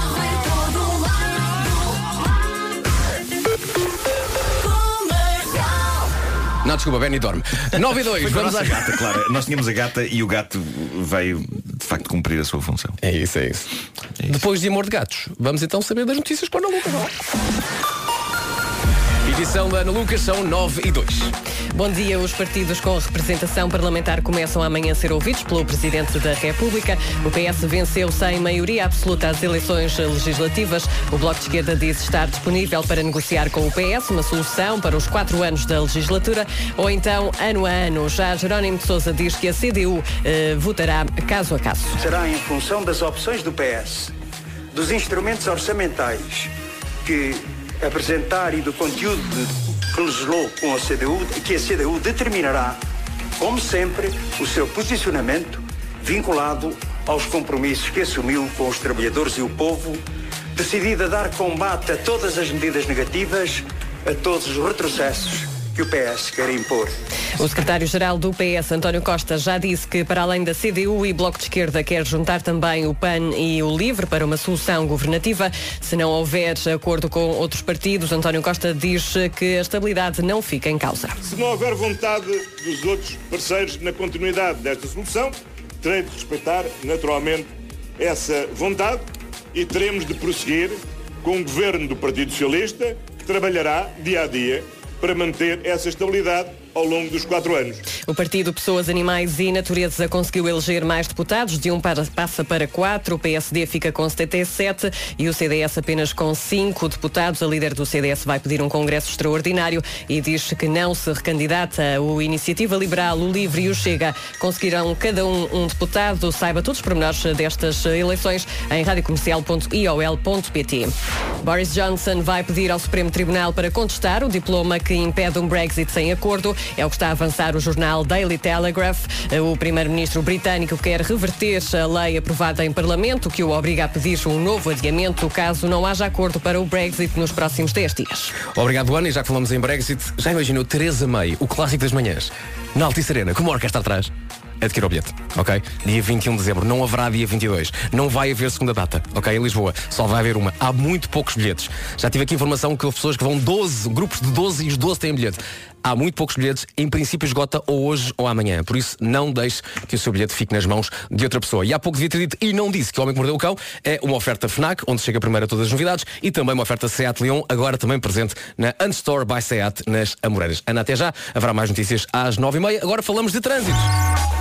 Não, desculpa, Benny dorme. 9 e 2, Foi com a vamos nossa à gata, claro. Nós tínhamos a gata e o gato veio de facto cumprir a sua função. É isso, é isso. Depois de Amor de Gatos, vamos então saber das notícias com a Ana Lucas. Edição da Ana Lucas são 9 e 2. Bom dia. Os partidos com representação parlamentar começam amanhã a ser ouvidos pelo Presidente da República. O PS venceu sem maioria absoluta as eleições legislativas. O Bloco de Esquerda diz estar disponível para negociar com o PS uma solução para os quatro anos da legislatura ou então ano a ano. Já Jerónimo de Sousa diz que a CDU eh, votará caso a caso. será em função das opções do PS, dos instrumentos orçamentais que apresentar e do conteúdo de- que legislou com a CDU, que a CDU determinará, como sempre, o seu posicionamento vinculado aos compromissos que assumiu com os trabalhadores e o povo, decidida a dar combate a todas as medidas negativas, a todos os retrocessos que o PS quer impor. O secretário-geral do PS, António Costa, já disse que, para além da CDU e Bloco de Esquerda, quer juntar também o PAN e o LIVRE para uma solução governativa. Se não houver acordo com outros partidos, António Costa diz que a estabilidade não fica em causa. Se não houver vontade dos outros parceiros na continuidade desta solução, terei de respeitar naturalmente essa vontade e teremos de prosseguir com o governo do Partido Socialista que trabalhará dia a dia para manter essa estabilidade ao longo dos quatro anos. O Partido Pessoas, Animais e Natureza conseguiu eleger mais deputados, de um para, passa para quatro, o PSD fica com 77 e o CDS apenas com cinco deputados. A líder do CDS vai pedir um congresso extraordinário e diz que não se recandidata. O Iniciativa Liberal, o Livre e o Chega conseguirão cada um um deputado. Saiba todos os pormenores destas eh, eleições em radiocomercial.iol.pt. Boris Johnson vai pedir ao Supremo Tribunal para contestar o diploma que impede um Brexit sem acordo. É o que está a avançar o jornal Daily Telegraph. O primeiro-ministro britânico quer reverter a lei aprovada em Parlamento que o obriga a pedir um novo adiamento caso não haja acordo para o Brexit nos próximos 10 dias. Obrigado, Ana, e já que falamos em Brexit, já imaginou Teresa May, o clássico das manhãs, na Altice Arena, como orquestra atrás? Adquira o bilhete, ok? Dia 21 de dezembro, não haverá dia 22. Não vai haver segunda data, ok? Em Lisboa, só vai haver uma. Há muito poucos bilhetes. Já tive aqui informação que houve pessoas que vão 12, grupos de 12 e os 12 têm bilhete. Há muito poucos bilhetes, em princípio esgota ou hoje ou amanhã. Por isso, não deixe que o seu bilhete fique nas mãos de outra pessoa. E há pouco devia ter dito, e não disse, que o Homem que Mordeu o Cão é uma oferta FNAC, onde chega primeiro a todas as novidades, e também uma oferta SEAT Leon, agora também presente na Unstore by SEAT, nas Amoreiras. Ana, até já. Haverá mais notícias às 9h30. Agora falamos de trânsito.